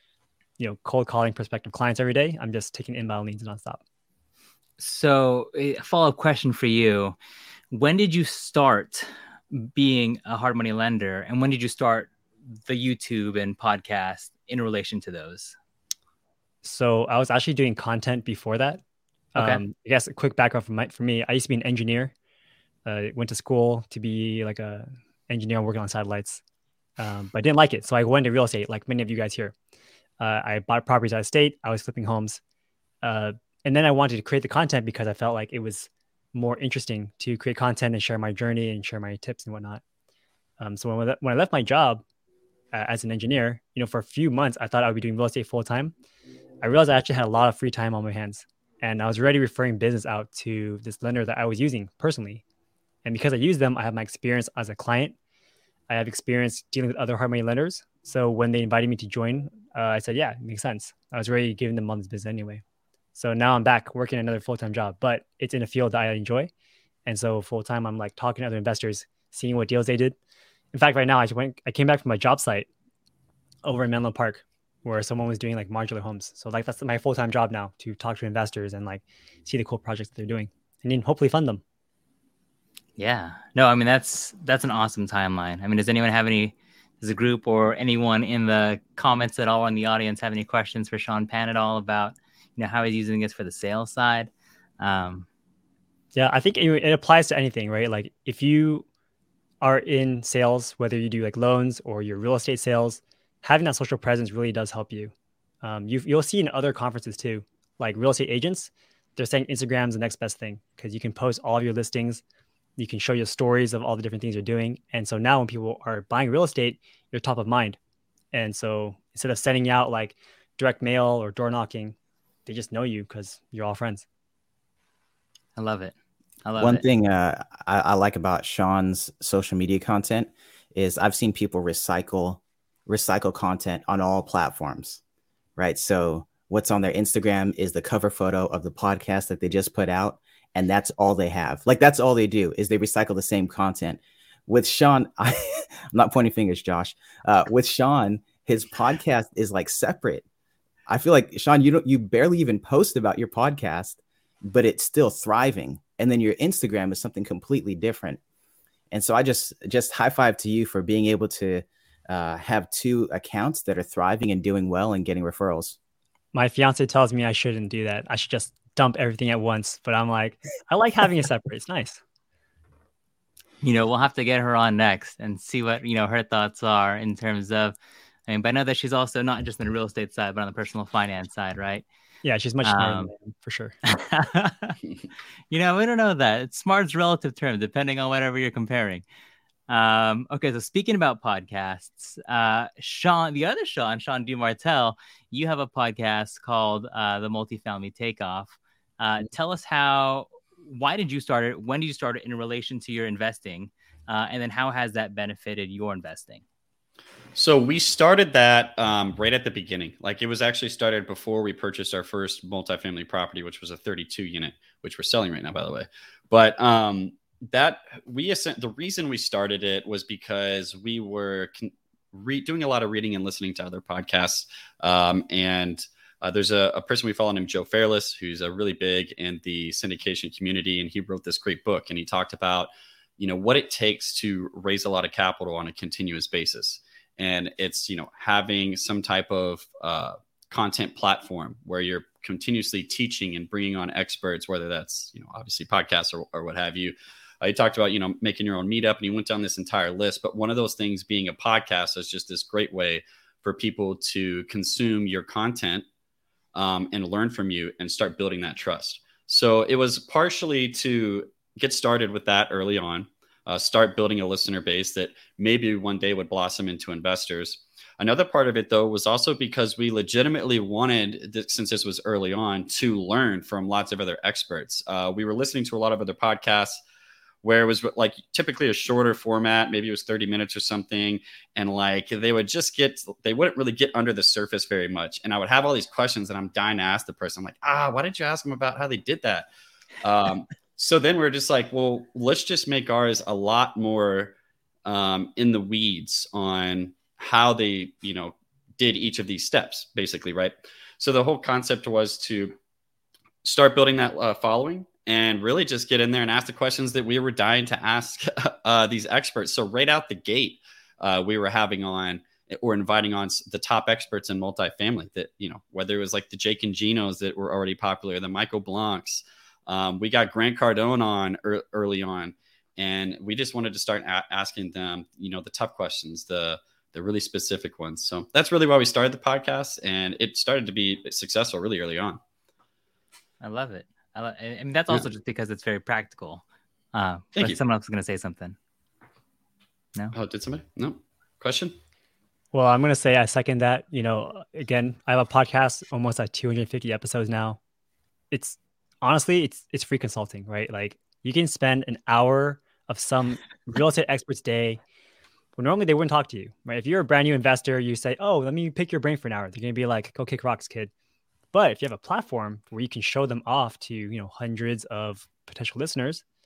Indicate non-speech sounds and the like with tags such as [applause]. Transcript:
you know, cold calling prospective clients every day. I'm just taking inbound leads nonstop. So, a follow up question for you: When did you start being a hard money lender, and when did you start the YouTube and podcast in relation to those? So, I was actually doing content before that. Okay. Um, I guess a quick background from my, for me, I used to be an engineer. Uh, went to school to be like a engineer working on satellites, um, but I didn't like it. So I went into real estate, like many of you guys here. Uh, I bought properties out of state. I was flipping homes, uh, and then I wanted to create the content because I felt like it was more interesting to create content and share my journey and share my tips and whatnot. Um, so when, when I left my job uh, as an engineer, you know, for a few months, I thought I would be doing real estate full time. I realized I actually had a lot of free time on my hands and I was already referring business out to this lender that I was using personally. And because I use them, I have my experience as a client. I have experience dealing with other hard money lenders. So when they invited me to join, uh, I said, yeah, it makes sense. I was already giving them on this business anyway. So now I'm back working another full time job, but it's in a field that I enjoy. And so full time, I'm like talking to other investors, seeing what deals they did. In fact, right now, I went, I came back from my job site over in Menlo Park where someone was doing like modular homes. So like that's my full time job now to talk to investors and like see the cool projects that they're doing and then hopefully fund them. Yeah. No, I mean that's that's an awesome timeline. I mean, does anyone have any does a group or anyone in the comments at all in the audience have any questions for Sean Pan at all about you know how he's using this for the sales side? Um, yeah, I think it, it applies to anything, right? Like if you are in sales, whether you do like loans or your real estate sales, having that social presence really does help you. Um, you you'll see in other conferences too, like real estate agents, they're saying Instagram's the next best thing because you can post all of your listings, you can show your stories of all the different things you're doing, and so now when people are buying real estate, you're top of mind. And so instead of sending out like direct mail or door knocking, they just know you because you're all friends. I love it. I love it. One it. thing uh, I, I like about Sean's social media content is I've seen people recycle recycle content on all platforms, right? So what's on their Instagram is the cover photo of the podcast that they just put out, and that's all they have. Like that's all they do is they recycle the same content. With Sean, [laughs] I, am not pointing fingers, Josh. Uh, with Sean, his podcast is like separate. I feel like Sean, you don't, you barely even post about your podcast, but it's still thriving. And then your Instagram is something completely different. And so I just just high five to you for being able to uh, have two accounts that are thriving and doing well and getting referrals. My fiance tells me I shouldn't do that. I should just dump everything at once. But I'm like, I like having it [laughs] separate. It's nice. You know, we'll have to get her on next and see what you know her thoughts are in terms of. I mean, but I know that she's also not just on the real estate side, but on the personal finance side, right? Yeah, she's much smarter um, for sure. [laughs] you know, we don't know that. It's smart's relative term, depending on whatever you're comparing. Um, okay, so speaking about podcasts, uh, Sean, the other Sean, Sean Dimartile, you have a podcast called uh, The Multifamily Takeoff. Uh, tell us how, why did you start it? When did you start it in relation to your investing? Uh, and then how has that benefited your investing? So we started that um, right at the beginning. Like it was actually started before we purchased our first multifamily property, which was a 32 unit, which we're selling right now, by the way. But um, that we the reason we started it was because we were re- doing a lot of reading and listening to other podcasts um, and uh, there's a, a, person we follow named joe fairless who's a really big in the syndication community and he wrote this great book and he talked about you know what it takes to raise a lot of capital on a continuous basis and it's you know having some type of uh, content platform where you're continuously teaching and bringing on experts whether that's you know obviously podcasts or, or what have you uh, he talked about you know making your own meetup, and he went down this entire list. But one of those things being a podcast is just this great way for people to consume your content um, and learn from you and start building that trust. So it was partially to get started with that early on, uh, start building a listener base that maybe one day would blossom into investors. Another part of it, though, was also because we legitimately wanted, since this was early on, to learn from lots of other experts. Uh, we were listening to a lot of other podcasts where it was like typically a shorter format, maybe it was 30 minutes or something. And like they would just get, they wouldn't really get under the surface very much. And I would have all these questions and I'm dying to ask the person, I'm like, ah, why did you ask them about how they did that? Um, [laughs] so then we're just like, well, let's just make ours a lot more um, in the weeds on how they, you know, did each of these steps, basically, right? So the whole concept was to start building that uh, following and really just get in there and ask the questions that we were dying to ask [laughs] uh, these experts. So right out the gate, uh, we were having on or inviting on the top experts in multifamily that, you know, whether it was like the Jake and Ginos that were already popular, the Michael Blanks, um, we got Grant Cardone on er- early on, and we just wanted to start a- asking them, you know, the tough questions, the the really specific ones. So that's really why we started the podcast, and it started to be successful really early on. I love it. I, love, I mean, that's also yeah. just because it's very practical. Uh, Thank you. Someone else is going to say something. No. Oh, did somebody? No question. Well, I'm going to say I second that. You know, again, I have a podcast almost at 250 episodes now. It's honestly, it's it's free consulting, right? Like you can spend an hour of some [laughs] real estate expert's day. Well, normally they wouldn't talk to you, right? If you're a brand new investor, you say, "Oh, let me pick your brain for an hour." They're going to be like, "Go kick rocks, kid." But if you have a platform where you can show them off to you know hundreds of potential listeners,